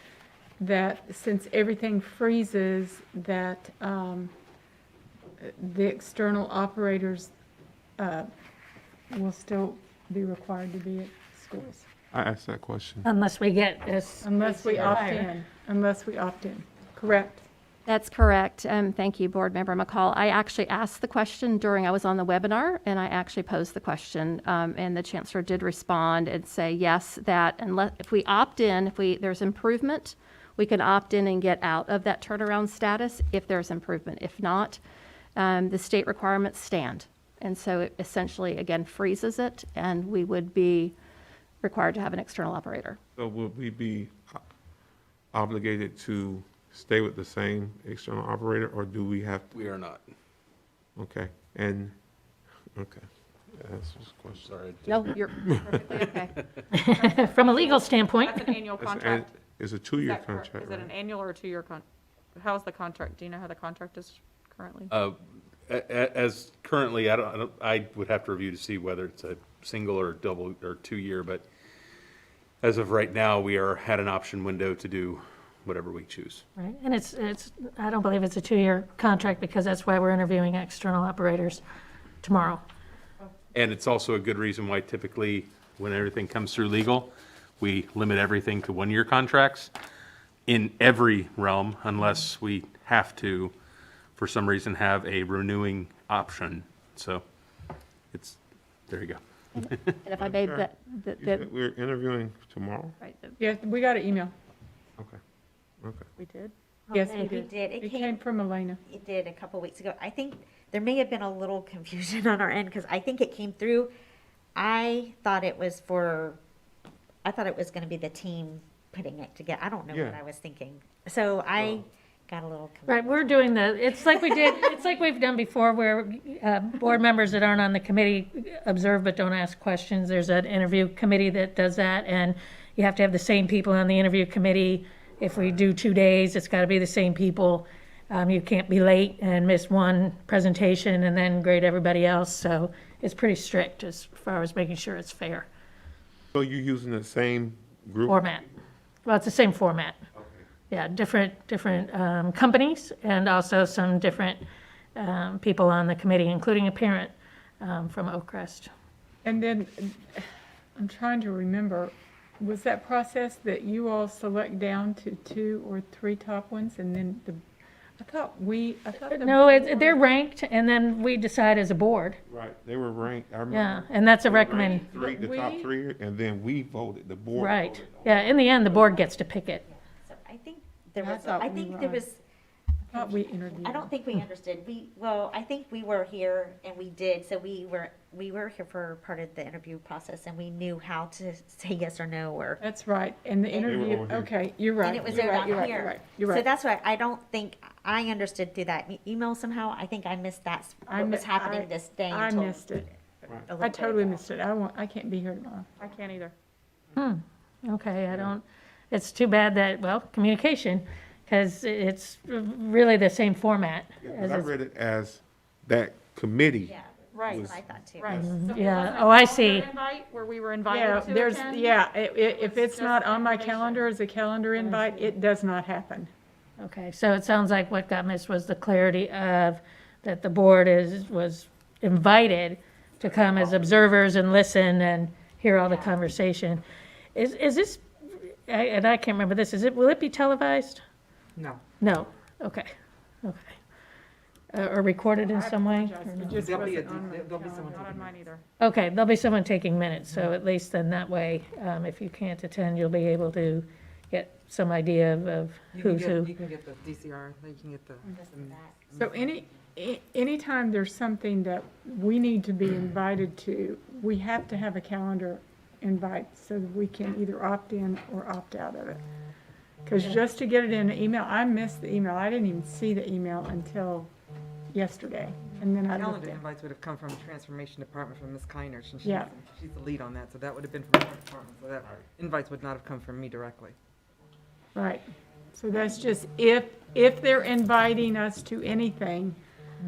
that since everything freezes, that um, the external operators uh, will still be required to be at schools. I asked that question. Unless we get this. Unless we opt in, unless we opt in, correct? That's correct. Um, Thank you, Board Member McCall. I actually asked the question during, I was on the webinar, and I actually posed the question, um, and the Chancellor did respond and say, yes, that unless, if we opt in, if we, there's improvement, we can opt in and get out of that turnaround status if there's improvement. If not, um, the state requirements stand. And so it essentially, again, freezes it, and we would be required to have an external operator. So would we be obligated to stay with the same external operator, or do we have, We are not. okay, and, okay. That's just a question. Sorry. No, you're perfectly okay. From a legal standpoint, That's an annual It's an- contract. It's a Is two-year that correct? contract, Is it an right? annual or a two-year con, how's the contract? Do you know how the contract is currently? As currently, I don't- I don't, I would have to review to see whether it's a single or double or two-year, but as of right now, we are, had an option window to do whatever we choose. right, and it's, it's, I don't believe it's a two-year contract because that's why we're interviewing external operators tomorrow. And it's also a good reason why typically, when everything comes through legal, we limit everything to one-year contracts in every realm unless we have to, for some reason, have a renewing option. So it's, there you go. And if I made Sure. that, that- You that, said We're interviewing tomorrow? right, that- Yeah, we got an email. Okay, okay. We did. Yes, we Okay. did. did. It It came- came from Elena. it did a couple weeks ago. I think there may have been a little confusion on our end because I think it came through. I thought it was for, I thought it was going to be the team putting it together. I don't know what Yeah. I was thinking. So I got a little confused. Right, we're doing the, it's like we did, it's like we've done before where uh, board members that aren't on the committee observe but don't ask questions. There's an interview committee that does that, and you have to have the same people on the interview committee. If we do two days, it's got to be the same people. Um, You can't be late and miss one presentation and then grade everybody else. So it's pretty strict as far as making sure it's fair So you're using the same group? format. Well, it's the same format. Yeah, different, different um, companies and also some different um, people on the committee, including a parent um, from Oak Crest. And then, I'm trying to remember, was that process that you all select down to two or three top ones and then the, I thought we, I thought. the- No, it- they're ranked and then we decide as a board. Right, they were ranked, I Yeah, remember. and that's a They were ranked recommend, Three, the top We- three, and then we voted, the board. right. voted. Yeah, in the end, the board gets to pick it. So I think there I was, thought I we think were there on- was, I thought we interviewed. I don't think we understood. We, well, I think we were here and we did, so we were, we were here for part of the interview process and we knew how to say yes or no or. That's right, and the were interview, over here. okay, you're right. And it was you're right, around you're right, You're here. right, you're So right. that's why I don't think, I understood through that e- email somehow. I think I missed that, s- I what mi- was happening I- this day. I until missed it. a little I bit totally ago. missed it. I won't, I can't be here tomorrow. I can't either. Okay, I don't, it's too bad that, well, communication, because it's really the same format. Yeah, 'cause as I it's- read it as that committee. Yeah, Right. that's what I thought too. Right. So it yeah. wasn't Oh, I on your see. Invite where we were Yeah, invited to there's, attend? yeah, i- i- if was it's not just on my information. calendar as a calendar invite, it does not happen. Okay, so it sounds like what got missed was the clarity of that the board is, was invited to come as observers and listen and hear all the conversation. Is, is this, I- and I can't remember this, is it, will it be televised? No. No, okay, okay. Uh, Or recorded in some way? or no? Just There'll be a- wasn't on my there'll be calendar. someone Not on mine either. Okay, there'll be someone taking minutes, so at least then that way, um, if you can't attend, you'll be able to get some idea of- of You can who's get- who. You can get the DCR, you can get the. So any, a- anytime there's something that we need to be invited to, we have to have a calendar invite so that we can either opt in or opt out of it. Because just to get it in an email, I missed the email. I didn't even see the email until yesterday. And then I looked Calendar at, invites would have come from Transformation Department from Ms. Kiner, since she's, Yeah. she's the lead on that, so that would have been from the department, so that invites would not have come from me directly. right. So that's just, if, if they're inviting us to anything,